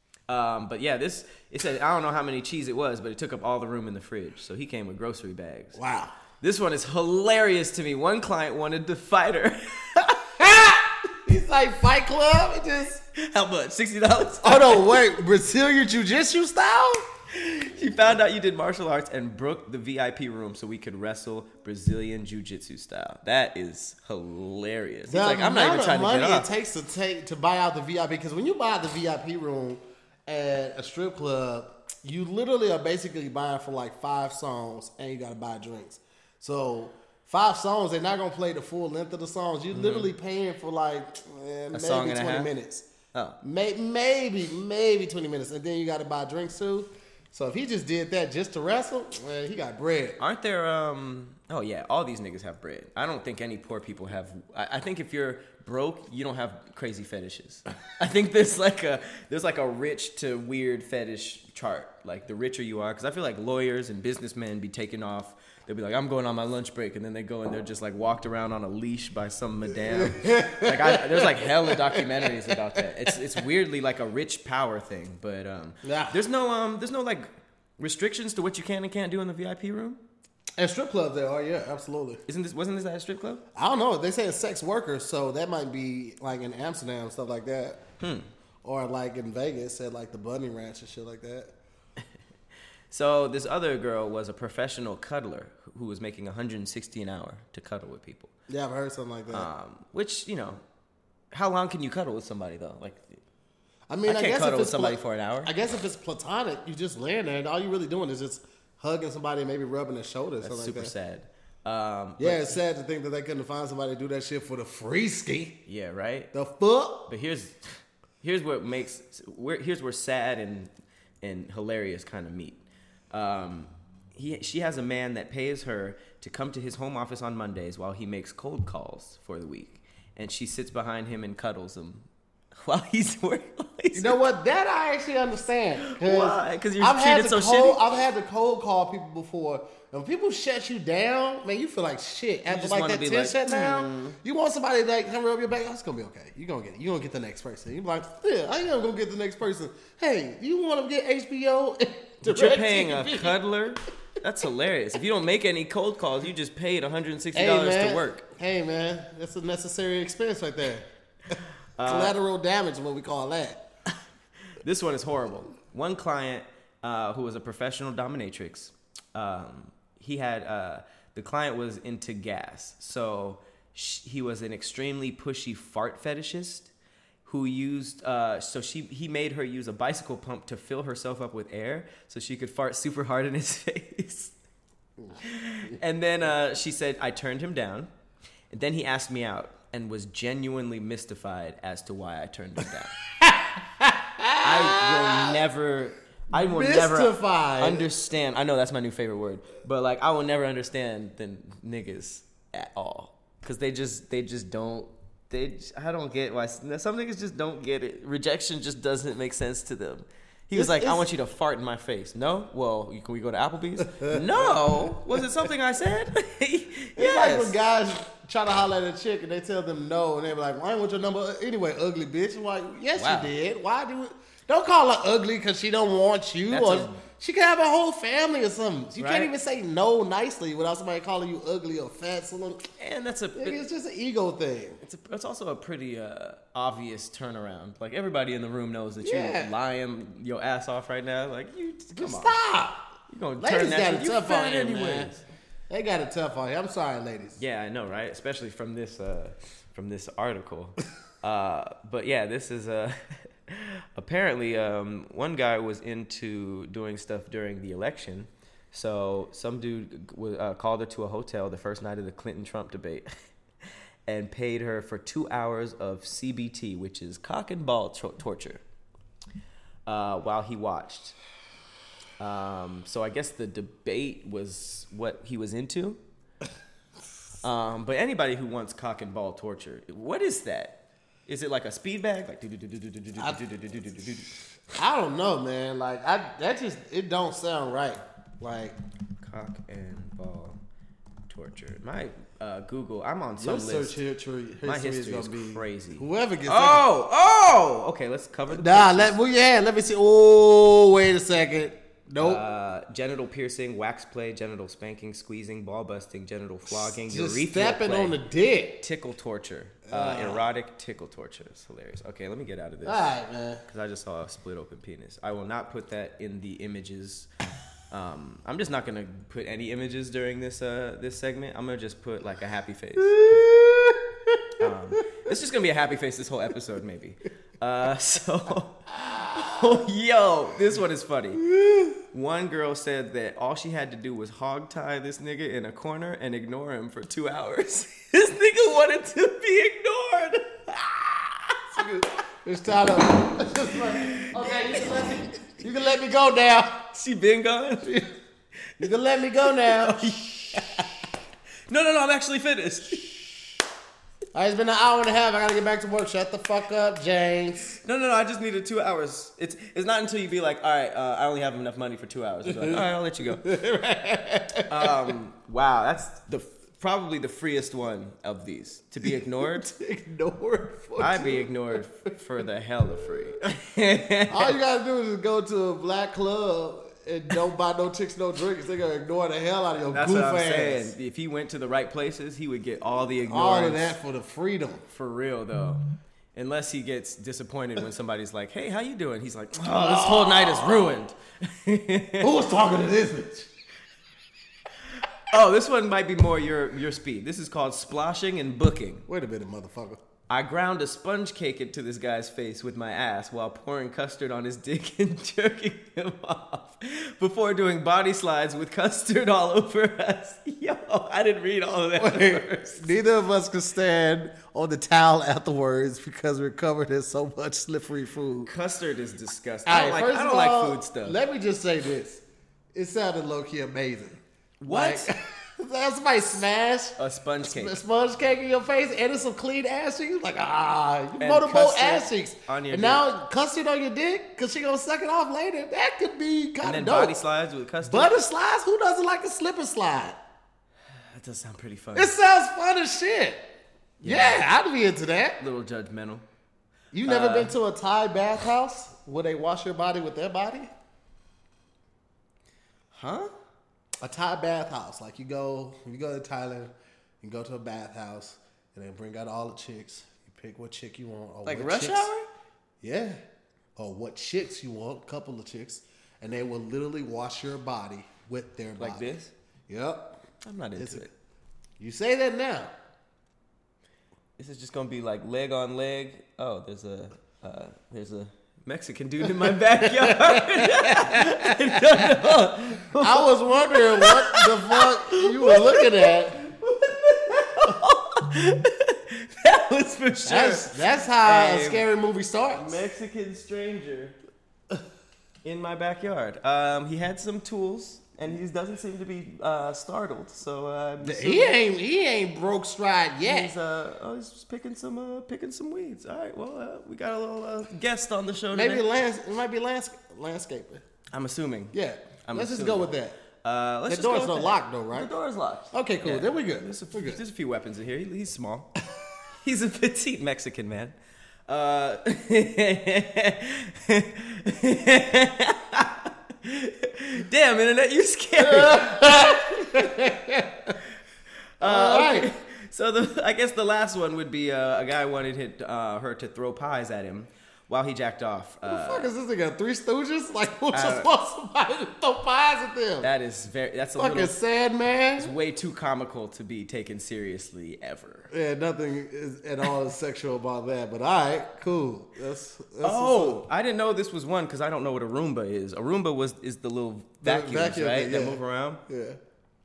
Um, but yeah, this it said I don't know how many cheese it was, but it took up all the room in the fridge. So he came with grocery bags. Wow. This one is hilarious to me. One client wanted to fight her. He's like Fight Club. It just. how much? Sixty dollars. Oh no! Wait, Brazilian Jiu Jitsu style? She found out you did martial arts and broke the VIP room so we could wrestle Brazilian Jiu Jitsu style. That is hilarious. He's The like, I'm not even amount of trying to money get it off. takes to take to buy out the VIP because when you buy out the VIP room at a strip club, you literally are basically buying for like five songs and you got to buy drinks. So five songs, they're not gonna play the full length of the songs. You're literally paying for like eh, maybe song and Mm-hmm. a twenty half? minutes. Oh. May- maybe maybe twenty minutes, and then you got to buy drinks too. So if he just did that just to wrestle, man, he got bread. Aren't there? Um. Oh yeah, all these niggas have bread. I don't think any poor people have. I, I think if you're broke, you don't have crazy fetishes. I think there's like a there's like a rich to weird fetish chart. Like the richer you are, because I feel like lawyers and businessmen be taking off. They'll be like, I'm going on my lunch break, and then they go and they're just like walked around on a leash by some madame. like I, there's like hella documentaries about that. It's it's weirdly like a rich power thing, but um, Yeah. there's no um, there's no like restrictions to what you can and can't do in the VIP room. And strip clubs, there are yeah, absolutely. Isn't this wasn't this at a strip club? I don't know. They say it's sex workers, so that might be like in Amsterdam, stuff like that. Hmm. Or like in Vegas at like the Bunny Ranch and shit like that. So this other girl was a professional cuddler who was making 160 an hour to cuddle with people. Yeah, I've heard something like that. Um, which you know, how long can you cuddle with somebody though? Like, I mean, I I, can't guess if cuddle with it's somebody pla- for an hour. I guess if it's platonic, you just laying there and all you really doing is just hugging somebody, and maybe rubbing their shoulders, that's something super like that. sad. Um, but- Yeah, it's sad to think that they couldn't find somebody to do that shit for the free ski. yeah, right. The fuck? But here's here's what makes where here's where sad and and hilarious kind of meet. Um, he she has a man that pays her to come to his home office on Mondays while he makes cold calls for the week, and she sits behind him and cuddles him while he's working. While he's You know what? That I actually understand. Why? 'Cause you're had treated to so cold, shitty? I've had to cold call people before. And when people shut you down, man, you feel like shit. After just like wanna that be ten like, hmm. shut down, you want somebody to like come rub your back. Oh, it's gonna be okay. You gonna get you gonna get the next person. You be like, yeah, I ain't gonna go get the next person. Hey, you want to get HBO? But you're paying a cuddler. That's hilarious. if you don't make any cold calls, you just paid one hundred and sixty Hey, dollars man. to work. Hey man, that's a necessary expense right there. Uh, Collateral damage, is what we call that. This one is horrible. One client uh, who was a professional dominatrix, um, he had uh, the client was into gas, so sh- he was an extremely pushy fart fetishist who used uh, so she he made her use a bicycle pump to fill herself up with air so she could fart super hard in his face. and then uh, she said, "I turned him down." And then he asked me out and was genuinely mystified as to why I turned him down. I will never. I will never Mystified. understand. I know that's my new favorite word, but like I will never understand the niggas at all because they just they just don't. They j- I don't get why s- some niggas just don't get it. Rejection just doesn't make sense to them. He was It's- like, "I it's- want you to fart in my face." No, well, you- can we go to Applebee's? no, was it something I said? It's like yes. when guys try to holler at a chick and they tell them no, and they're like, "Why ain't want your number anyway, ugly bitch?" I'm like, yes, Wow. you did. Why do it? Don't call her ugly because she don't want you, That's or a- she could have a whole family or something. You can't Right. even say no nicely without somebody calling you ugly or fat. So like, and that's a it's just an ego thing. It's, a, it's also a pretty uh, obvious turnaround. Like everybody in the room knows that Yeah. you're lying your ass off right now. Like you, come on, Stop. you gonna turn Ladies that? got shit- it You tough on you, fat man. anyways. They got it tough on you. I'm sorry, ladies. Yeah, I know, right? Especially from this uh, from this article. uh, but yeah, this is uh, apparently um, one guy was into doing stuff during the election. So some dude w- uh, called her to a hotel the first night of the Clinton Trump debate. And paid her for two hours of CBT, which is cock and ball tor- torture, uh, while he watched. Um, so I guess the debate was what he was into. Um, but anybody who wants cock and ball torture, what is that? Is it like a speed bag? Like I don't know, man. Like I, that just it don't sound right. Like cock and ball torture. My uh, Google, I'm on some your list. search history, history, My is history gonna is be crazy. Whoever gets Oh, oh, okay. Let's cover the that, nah, let well, yeah, let me see. Oh, wait a second. Nope. Uh, genital piercing, wax play, genital spanking, squeezing, ball busting, genital flogging, just urethral stepping play, on the Ah. dick. tickle torture, uh, erotic tickle torture. It's hilarious. Okay, let me get out of this. All right, man. because I just saw a split open penis. I will not put that in the images. Um, I'm just not gonna put any images during this uh, this segment. I'm gonna just put like a happy face. Um, it's just gonna be a happy face this whole episode, maybe. Uh, so, oh, yo, this one is funny. One girl said that all she had to do was hog tie this nigga in a corner and ignore him for two hours. this nigga wanted to be ignored. It's time to. It's just like, okay, you can, let me, you can let me go now. she been gone. You can let me go now. No, no, no. I'm actually finished. All right, it's been an hour and a half. I gotta get back to work. Shut the fuck up, James. No, no, no. I just needed two hours. It's it's not until you be like, all right, uh, I only have enough money for two hours. It's like, all right, I'll let you go. um, wow, that's the probably the freest one of these to be ignored. Ignore. it. I'd be ignored for the hell of free. All you gotta do is just go to a black club and don't buy no chicks, no drinks. They gonna ignore the hell out of your That's goof what I'm ass. saying. If he went to the right places, he would get all the ignorance. All of that for the freedom. for real though. Unless he gets disappointed when somebody's like, "Hey, how you doing?" He's like, "Oh, this whole night is ruined." Who was talking to this bitch? Oh, this one might be more your your speed. This is called splashing and booking. Wait a minute, motherfucker. I ground a sponge cake into this guy's face with my ass while pouring custard on his dick and jerking him off before doing body slides with custard all over us. Yo, I didn't read all of that. first. Neither of us could stand on the towel afterwards because we're covered in so much slippery food. Custard is disgusting. All I right, don't, like, first I of don't like all, food stuff. Let me just say this: it sounded low key amazing. What? Like, like somebody smash a sponge cake. a sponge cake in your face and it's some clean ass cheeks. Like ah, you And multiple custard ass cheeks. on your and now custard on your dick because she gonna suck it off later. That could be And kind then of body dope. slides with custard. Butter slides. Who doesn't like a slip and slide? that does sound pretty fun. It sounds fun as shit. Yeah, I'd be into that. a little judgmental. You Uh, never been to a Thai bathhouse where they wash your body with their body? Huh? a Thai bathhouse. Like you go, you go to Thailand, you go to a bathhouse, and they bring out all the chicks. You pick what chick you want, or Like what rush chicks- hour? Yeah, or what chicks you want? Couple of chicks, and they will literally wash your body with their body. Like this? Yep. I'm not into It's- it. You say that now. This is just gonna be like leg on leg. Oh, there's a uh, there's a Mexican dude in my backyard. I was wondering what the fuck you were looking at. that was for sure. That's that's how Hey. a scary movie starts. Mexican stranger in my backyard. Um, he had some tools, and he doesn't seem to be uh, startled. So uh, I'm He assuming ain't he ain't broke stride yet. he's uh, oh, he's just picking some uh, picking some weeds. All right, well, uh, we got a little uh, guest on the show Maybe today. lands it might be lands- landscaping. I'm assuming. Yeah. I'm Let's just assuming. go with that. Uh, The let's just go door's with not that. locked though, The right? door is locked. Okay, cool. Then we good. There's a, We good. there's a few weapons in here. He- he's small. he's a petite Mexican man. Uh, Damn, internet, you scary. All right. so the, I guess the last one would be uh, a guy wanted hit, uh, her to throw pies at him while he jacked off. The Uh, fuck is this nigga? Three Stooges? Like who's I don't- just want somebody to throw pies at them? that is very. That's a Fucking little sad man. way too comical to be taken seriously ever. Yeah, nothing is at all is sexual about that. But all right, cool. That's, that's what's up. Oh, I didn't know this was one because I don't know what a Roomba is. A Roomba was is the little vacuums, vacuum right? thing, That yeah. move around. yeah.